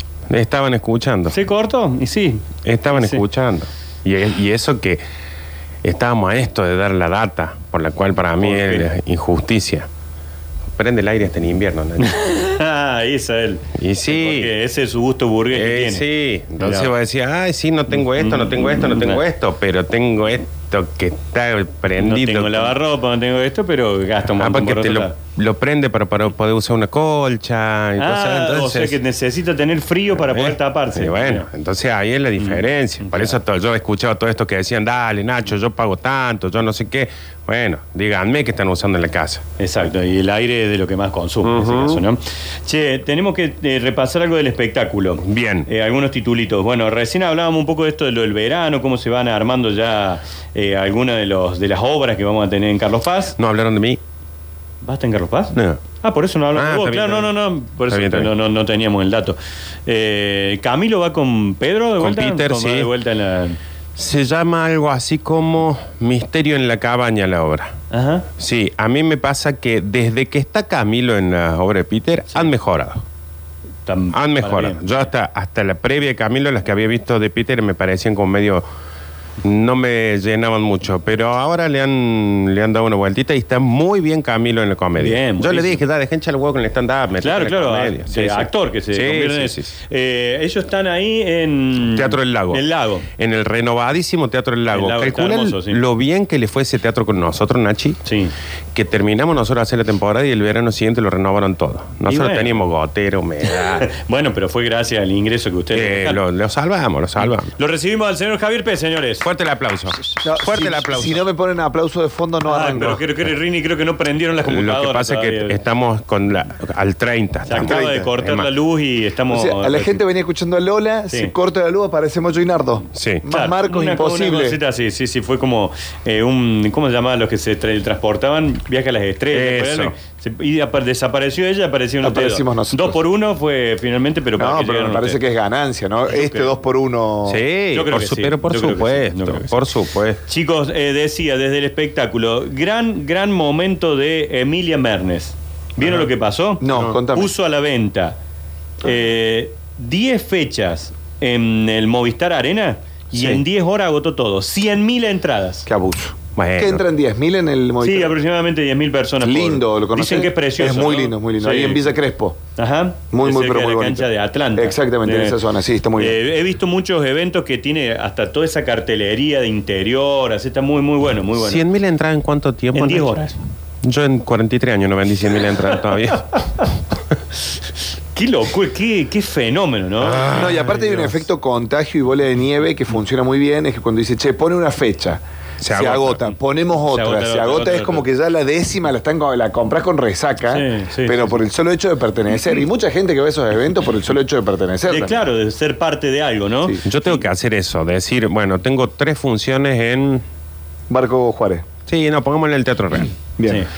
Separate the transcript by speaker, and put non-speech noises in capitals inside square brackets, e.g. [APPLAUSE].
Speaker 1: Estaban escuchando.
Speaker 2: ¿Se cortó? Y
Speaker 1: [LAUGHS]
Speaker 2: sí.
Speaker 1: Estaban
Speaker 2: Sí.
Speaker 1: escuchando. Y, es- y eso que estábamos a esto de dar la data, por la cual para mí
Speaker 2: Por fin.
Speaker 1: es injusticia. Prende el aire hasta en invierno, Nacho.
Speaker 2: [LAUGHS] Ah, Isabel.
Speaker 1: Y sí.
Speaker 2: Porque ese es su gusto burgués que
Speaker 1: Eh,
Speaker 2: tiene.
Speaker 1: sí, entonces
Speaker 2: Mirá.
Speaker 1: va a decir, ay, sí, no tengo esto, no tengo esto, no tengo esto, pero tengo esto que está
Speaker 2: No
Speaker 1: prendido.
Speaker 2: tengo lavarropa, no tengo esto, pero gasto un
Speaker 1: Ah,
Speaker 2: montón
Speaker 1: porque
Speaker 2: por
Speaker 1: te
Speaker 2: otro
Speaker 1: lo,
Speaker 2: lado.
Speaker 1: lo prende para, para poder usar una colcha. y
Speaker 2: Ah,
Speaker 1: cosas,
Speaker 2: o sea
Speaker 1: entonces-
Speaker 2: que necesita tener frío para
Speaker 1: Eh,
Speaker 2: poder taparse. Mm.
Speaker 1: y bueno, entonces ahí es la diferencia. Por eso to- yo escuchaba todo esto que decían, dale, Nacho, yo pago tanto, yo no sé qué. Bueno, díganme qué están usando en la casa.
Speaker 2: Exacto, y el aire es de lo que más consume en
Speaker 1: Ujú.
Speaker 2: ese caso, ¿no? Che, tenemos que eh, repasar algo del espectáculo.
Speaker 1: Bien.
Speaker 2: [LAUGHS] Eh, algunos titulitos. Bueno, recién hablábamos un poco de esto de lo del verano, cómo se van armando ya eh, algunas de, los- de las obras que vamos a tener en Carlos Paz.
Speaker 1: ¿No hablaron de mí?
Speaker 2: ¿Basta en Carlos Paz?
Speaker 1: No.
Speaker 2: Ah, por eso no hablamos
Speaker 1: Ah,
Speaker 2: de vos.
Speaker 1: está bien,
Speaker 2: Claro,
Speaker 1: está
Speaker 2: no, no, no. Por
Speaker 1: Está
Speaker 2: eso
Speaker 1: bien, está
Speaker 2: no, no, no teníamos el dato. Eh, Camilo va con Pedro de
Speaker 1: Con
Speaker 2: vuelta.
Speaker 1: Peter,
Speaker 2: Con-
Speaker 1: sí.
Speaker 2: De vuelta en la...
Speaker 1: Se llama algo así como Misterio en la cabaña la obra.
Speaker 2: Ajá.
Speaker 1: Sí, a mí me pasa que desde que está Camilo en la obra de Peter, han mejorado.
Speaker 2: Tan-
Speaker 1: Han mejorado.
Speaker 2: para bien.
Speaker 1: Yo hasta, hasta la previa de Camilo, las que había visto de Peter me parecían como medio. No me llenaban mucho, pero ahora le han, le han dado una vueltita y está muy bien Camilo en la comedia.
Speaker 2: Bien,
Speaker 1: Yo
Speaker 2: buenísimo.
Speaker 1: le dije, da, dejen echar el huevo con el stand-up. metete
Speaker 2: Claro,
Speaker 1: en la
Speaker 2: claro,
Speaker 1: comedia".
Speaker 2: a-
Speaker 1: Sí,
Speaker 2: de
Speaker 1: sí.
Speaker 2: actor que se
Speaker 1: Sí,
Speaker 2: convierte en-
Speaker 1: sí, sí, sí.
Speaker 2: Eh, ellos están ahí en...
Speaker 1: Teatro del Lago.
Speaker 2: El lago.
Speaker 1: En el renovadísimo Teatro del Lago.
Speaker 2: El Lago está
Speaker 1: Calcula
Speaker 2: hermoso, sí.
Speaker 1: lo bien que le fue ese teatro con nosotros, Nachi. [LAUGHS]
Speaker 2: Sí.
Speaker 1: que terminamos nosotros hacer la temporada y el verano siguiente lo renovaron todo. Nosotros
Speaker 2: Y bueno.
Speaker 1: teníamos
Speaker 2: [LAUGHS]
Speaker 1: gotero, humedad.
Speaker 2: Bueno, pero fue gracias al ingreso que
Speaker 1: Eh,
Speaker 2: ustedes...
Speaker 1: lo, lo salvamos, lo salvamos.
Speaker 2: Lo recibimos al señor Javier Pérez, señores.
Speaker 1: Fuerte el aplauso.
Speaker 3: No,
Speaker 1: Fuerte
Speaker 3: si,
Speaker 1: el aplauso.
Speaker 3: Si no me ponen aplauso de fondo, no
Speaker 2: Ah,
Speaker 3: arranco.
Speaker 2: pero creo que Rini creo que no prendieron las
Speaker 1: lo
Speaker 2: computadoras.
Speaker 1: que pasa es que
Speaker 2: todavía.
Speaker 1: estamos con la, al 30.
Speaker 2: Se acaba de
Speaker 1: estamos.
Speaker 2: cortar
Speaker 1: Es más,
Speaker 2: la luz y
Speaker 3: O
Speaker 2: estamos...
Speaker 3: sea, a la gente venía escuchando a Lola,
Speaker 2: Sí.
Speaker 3: se corta la luz, aparece Mocho Guinardo.
Speaker 1: Sí.
Speaker 3: Más
Speaker 2: Claro,
Speaker 3: Marcos,
Speaker 2: una- una
Speaker 3: imposible.
Speaker 2: cosita así, sí, sí, fue como eh, un. ¿Cómo se llamaba los que se tra- transportaban? Viaje a las estrellas.
Speaker 1: Eso.
Speaker 2: ¿verdad? Se- y apar- desapareció ella, apareció uno.
Speaker 3: Aparecimos nosotros.
Speaker 2: Dos por uno fue finalmente, pero
Speaker 3: No, pero me parece que es ganancia, ¿no? este
Speaker 2: creo.
Speaker 3: 2 por 1
Speaker 1: Sí,
Speaker 2: Yo creo
Speaker 1: por
Speaker 2: que
Speaker 1: su-
Speaker 2: sí,
Speaker 1: pero por
Speaker 2: yo creo que sí, yo
Speaker 1: supuesto,
Speaker 2: creo que sí.
Speaker 1: por supuesto.
Speaker 2: Chicos, eh, decía desde el espectáculo, gran, gran momento de Emilia Mernes. ¿Vieron lo que pasó?
Speaker 3: No, contame.
Speaker 2: Puso a la venta eh, 10 fechas en el Movistar Arena y
Speaker 1: Sí.
Speaker 2: en 10 horas agotó todo. 100.000 entradas.
Speaker 3: Qué abuso.
Speaker 1: Bueno.
Speaker 3: Que entran 10.000 en el
Speaker 2: Sí,
Speaker 3: movimiento.
Speaker 2: aproximadamente 10.000 personas. por-
Speaker 3: Lindo, lo conoces.
Speaker 2: Dicen que es precioso.
Speaker 3: Es muy
Speaker 2: ¿no?
Speaker 3: lindo, es muy lindo.
Speaker 2: Sí.
Speaker 3: Ahí en Villa Crespo.
Speaker 2: Ajá.
Speaker 3: Muy,
Speaker 2: Es
Speaker 3: muy,
Speaker 2: cerca
Speaker 3: pero
Speaker 2: de
Speaker 3: muy
Speaker 2: la
Speaker 3: bonito.
Speaker 2: cancha de Atlanta.
Speaker 3: Exactamente, en esa zona, sí, está muy bien.
Speaker 2: Eh, he visto muchos eventos que tiene hasta toda esa cartelería de interior, así está muy, muy bueno, muy bueno.
Speaker 1: 100.000 entradas en cuánto tiempo?
Speaker 2: En 10
Speaker 1: Nacho?
Speaker 2: horas.
Speaker 1: Yo en 43 años no vendí 100.000 entradas todavía.
Speaker 2: Qué loco, qué, qué fenómeno, ¿no?
Speaker 1: Ah,
Speaker 3: No, y aparte hay un efecto contagio y bola de nieve que funciona muy bien. Es que cuando dice, che, pone una fecha,
Speaker 1: Se
Speaker 3: se, agota.
Speaker 1: agota.
Speaker 3: ponemos otra, se
Speaker 2: agota,
Speaker 3: agota,
Speaker 2: otra, otra,
Speaker 3: es como
Speaker 2: otra.
Speaker 3: que ya la décima la, están, co- la compras con resaca,
Speaker 2: Sí, sí,
Speaker 3: pero
Speaker 2: sí,
Speaker 3: por el solo hecho de pertenecer. Y mucha gente que ve esos eventos por el solo hecho de pertenecer.
Speaker 2: De-
Speaker 3: también.
Speaker 2: claro, de ser parte de algo, ¿no?
Speaker 3: Sí.
Speaker 1: Yo tengo que hacer eso, decir, bueno, tengo tres funciones en...
Speaker 3: Barco Juárez.
Speaker 1: Sí, no, pongámosle en el Teatro Real.
Speaker 3: Bien.